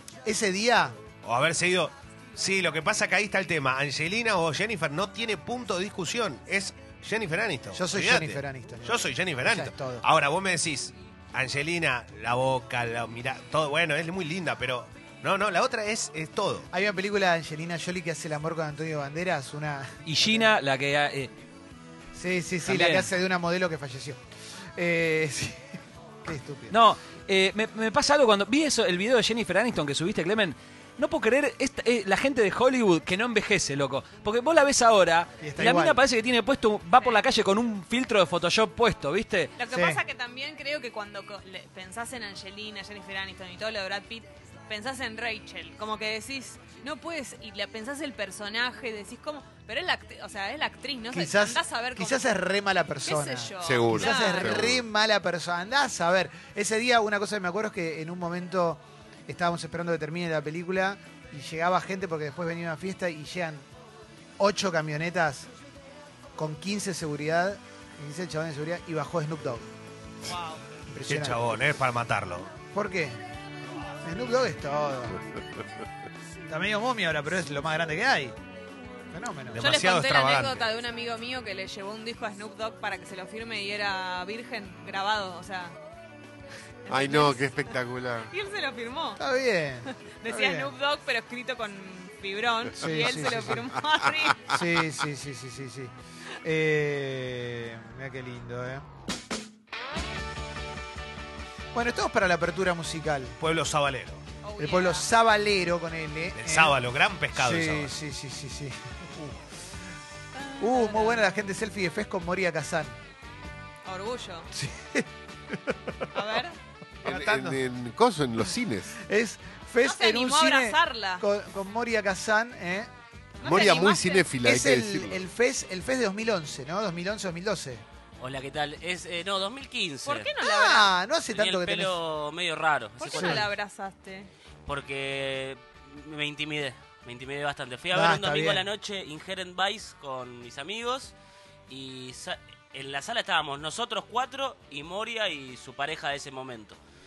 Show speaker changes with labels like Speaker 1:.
Speaker 1: Ese día,
Speaker 2: O haber seguido... Sí, lo que pasa que ahí está el tema. Angelina o Jennifer no tiene punto de discusión. Es Jennifer Aniston.
Speaker 1: yo soy
Speaker 2: Olvídate.
Speaker 1: Jennifer Aniston.
Speaker 2: Yo soy Jennifer
Speaker 1: Ya
Speaker 2: Aniston.
Speaker 1: es todo.
Speaker 2: Ahora, vos me decís, Angelina, la boca, la mira, todo, bueno, es muy linda, pero... No, no, la otra es, es todo.
Speaker 1: Hay una película de Angelina Jolie que hace el amor con Antonio Banderas, una...
Speaker 3: Y Gina, la que. eh,
Speaker 1: Sí, sí, sí, la
Speaker 3: También.
Speaker 1: que hace de una modelo que falleció. Eh, sí. Qué estúpido.
Speaker 3: no, eh, me, me pasa algo cuando. Vi eso, el video de Jennifer Aniston que subiste, Clemen. No puedo creer esta- eh, la gente de Hollywood que no envejece, loco. Porque vos la ves ahora,
Speaker 1: Y está
Speaker 3: la
Speaker 1: igual.
Speaker 3: mina parece que tiene puesto, va por la calle con un filtro de Photoshop puesto, ¿viste?
Speaker 4: Lo que
Speaker 1: Sí.
Speaker 4: pasa que también creo que cuando co- le- pensás en Angelina, Jennifer Aniston y todo lo de Brad Pitt, pensás en Rachel, como que decís, no puedes, y la, pensás el personaje, decís cómo, pero es la, act- o sea, es la actriz, no sé,
Speaker 1: quizás,
Speaker 4: andás a ver cómo-
Speaker 1: quizás es re mala
Speaker 4: qué
Speaker 1: persona.
Speaker 4: sé yo.
Speaker 5: Seguro.
Speaker 1: Quizás
Speaker 4: Claro.
Speaker 1: es re mala persona. Andás a ver. Ese día, una cosa que me acuerdo es que en un momento estábamos esperando que termine la película y llegaba gente porque después venía una fiesta y llegan ocho camionetas con 15 seguridad, 15 chabones de seguridad y bajó Snoop Dogg.
Speaker 4: Wow.
Speaker 2: Qué
Speaker 1: Impresionante.
Speaker 2: chabón, es para matarlo.
Speaker 1: ¿Por qué? Snoop Dogg es todo. Está medio momia ahora, pero es lo más grande que hay. Fenómeno.
Speaker 4: Yo les
Speaker 2: Demasiado
Speaker 4: conté la
Speaker 2: extravagante.
Speaker 4: anécdota de un amigo mío que le llevó un disco a Snoop Dogg para que se lo firme y era virgen grabado, o sea,
Speaker 5: Ay, no, qué espectacular.
Speaker 4: y él se lo firmó.
Speaker 1: Está bien.
Speaker 4: Decía
Speaker 1: bien.
Speaker 4: Snoop Dogg, pero escrito con fibrón,
Speaker 1: Sí,
Speaker 4: y él
Speaker 1: sí,
Speaker 4: se
Speaker 1: sí,
Speaker 4: lo
Speaker 1: sí.
Speaker 4: firmó arriba.
Speaker 1: Sí, sí, sí, sí, sí, sí. Eh, mira qué lindo, eh. Bueno, estamos para la apertura musical.
Speaker 2: Pueblo sabalero.
Speaker 4: Oh,
Speaker 1: El pueblo
Speaker 4: yeah.
Speaker 1: sabalero con L.
Speaker 2: El
Speaker 1: eh.
Speaker 2: sábalo, gran pescado el
Speaker 1: Sí,
Speaker 2: sábalo.
Speaker 1: sí, sí, sí, sí. Uh, muy buena la gente selfie de Fez con Moria Kazan.
Speaker 4: Orgullo. A ver.
Speaker 5: En,
Speaker 2: Matando.
Speaker 5: en, en coso, en los cines.
Speaker 1: Es
Speaker 4: No
Speaker 1: Fez
Speaker 4: se
Speaker 1: en un
Speaker 4: animó a
Speaker 1: cine
Speaker 4: abrazarla.
Speaker 1: con, con Moria Kazan, eh.
Speaker 4: ¿No te
Speaker 5: Moria muy
Speaker 4: animaste?
Speaker 5: cinéfila, hay
Speaker 1: Es
Speaker 5: que
Speaker 1: el,
Speaker 5: decirlo.
Speaker 1: el Fez, el Fez de 2011, ¿no? 2011, 2012.
Speaker 6: Hola, ¿qué tal? Es, eh, no, 2015.
Speaker 4: ¿Por qué no la abrazaste?
Speaker 1: Ah, no hace
Speaker 6: Tenía
Speaker 1: tanto que
Speaker 6: el
Speaker 1: tenés.
Speaker 6: pelo medio raro.
Speaker 4: ¿Por
Speaker 6: hace
Speaker 4: qué no
Speaker 6: cuatro
Speaker 4: la
Speaker 6: años.
Speaker 4: abrazaste?
Speaker 6: Porque me intimidé, me intimidé bastante. Fui a
Speaker 1: Ah,
Speaker 6: ver un
Speaker 1: está
Speaker 6: domingo a la
Speaker 1: bien.
Speaker 6: noche Inherent Vice con mis amigos y sa- en la sala estábamos nosotros cuatro y Moria y su pareja de ese momento.